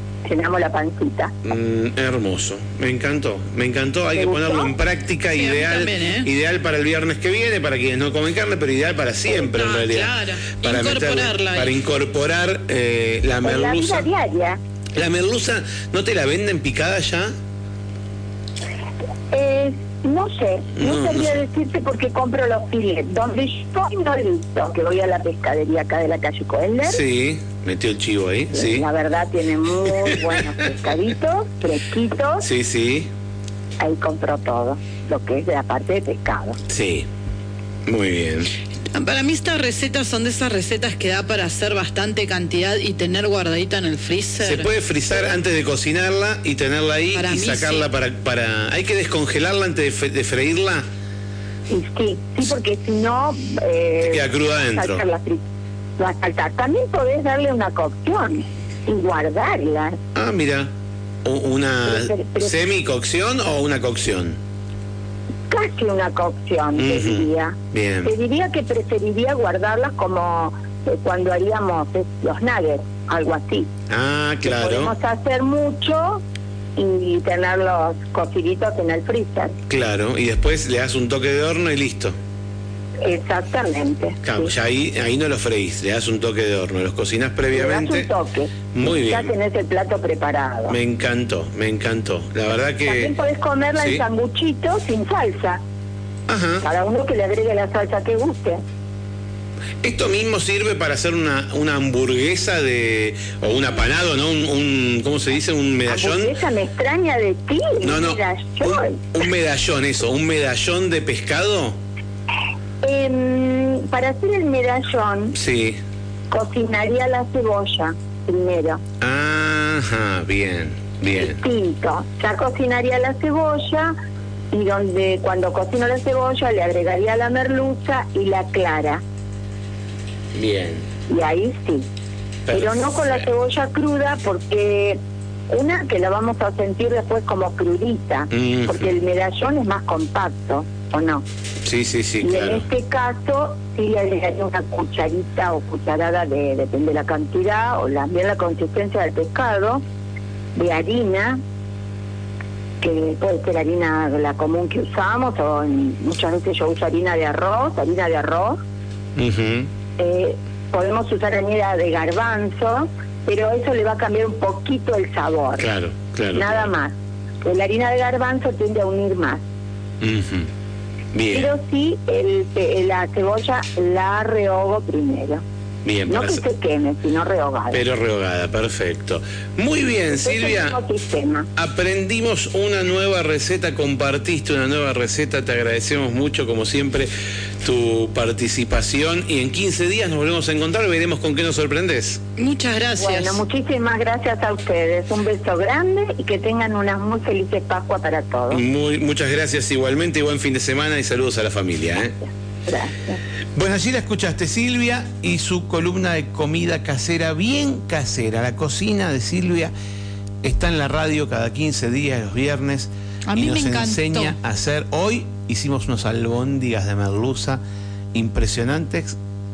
llenamos la pancita. Mm, hermoso. Me encantó, me encantó. Hay ¿Te que gustó? ponerlo en práctica, Sí, a mí ideal, también, ¿eh? ideal para el viernes que viene, para quienes no comen carne, pero ideal para siempre en Ah, realidad. claro. Para meterle- Incorporarla ahí. para incorporar eh, la En la vida merluza. diaria, La merluza, ¿no te la venden picada ya? eh, no sé, no, No, no sabría sé. decirte porque compro los filetes. Donde yo no listo, que voy a la pescadería acá de la calle Coelner. Sí, metió el chivo ahí. Sí, La verdad tiene muy buenos pescaditos, fresquitos, sí, sí, ahí compro todo, lo que es de la parte de pescado. sí. Muy bien. Para mí estas recetas son de esas recetas que da para hacer bastante cantidad y tener guardadita en el freezer. Se puede frizar antes de cocinarla y tenerla ahí Para y mí, sacarla sí. para, para... Hay que descongelarla antes de, fe- de freírla. Y sí, sí, porque si no... eh, Te queda cruda va a adentro. saltar la fri- va a saltar. También podés darle una cocción y guardarla. Ah, mira. U- ¿Una Pero- pero- pero- semicocción o una cocción? casi una cocción, te Ujú. diría. Bien. Te diría que preferiría guardarlas como eh, cuando haríamos eh, los nuggets, algo así. Ah, Que claro, Podemos hacer mucho y tener los cociditos en el freezer. claro. Y después le das un toque de horno y listo. Exactamente. Claro, sí. ya ahí, ahí no los freís, le das un toque de horno, los cocinas Le das previamente. un toque. Muy Ya bien. tenés el plato preparado. Me encantó, me encantó. La verdad que. También podés comerla Sí. en sanguchito sin salsa. Ajá. Cada uno que le agregue la salsa que guste. Esto mismo sirve para hacer una, una hamburguesa de. o un apanado, ¿no? Un, un- ¿Cómo se dice? Un medallón. Hamburguesa me extraña de ti. No, no. mira, yo- Un, un medallón, eso. Un medallón de pescado. Em, para hacer el medallón, Sí. cocinaría la cebolla primero, Ajá, bien, bien. distinto. Ya cocinaría la cebolla y donde cuando cocino la cebolla le agregaría la merluza y la clara. Bien. Y ahí sí. Pero no con la Perfecto. cebolla cruda porque una que la vamos a sentir después como crudita, Ujú. porque el medallón es más compacto, ¿o no? Mm, Sí, sí, sí, Y en claro. este caso, sí le agregaría una cucharita o cucharada de, depende de la cantidad o la, bien la consistencia del pescado, de harina, que puede ser harina la común que usamos, o en- muchas veces yo uso harina de arroz, harina de arroz. este. Ujú. Eh, podemos usar harina de garbanzo, pero eso le va a cambiar un poquito el sabor, Claro, claro. nada claro. más. La harina de garbanzo tiende a unir más. Ujú. Bien, Pero sí, el, pe- la cebolla la rehogo primero. bien. No para que hacer- se queme, sino rehogada. Pero rehogada, perfecto. Muy bien, Ese es el Silvia. mismo sistema. Aprendimos una nueva receta, compartiste una nueva receta, te agradecemos mucho como siempre tu participación y en 15 días nos volvemos a encontrar, veremos con qué nos sorprendes. Muchas gracias. Bueno, muchísimas gracias a ustedes. Un beso grande y que tengan unas muy felices Pascua para todos. Muy, muchas gracias igualmente y buen fin de semana y saludos a la familia. ¿eh? Gracias. Bueno, allí la escuchaste Silvia y su columna de comida casera, bien casera. La cocina de Silvia está en la radio cada 15 días, los viernes. A mí y me nos encantó. enseña a hacer. Hoy hicimos unos albóndigas de merluza impresionantes,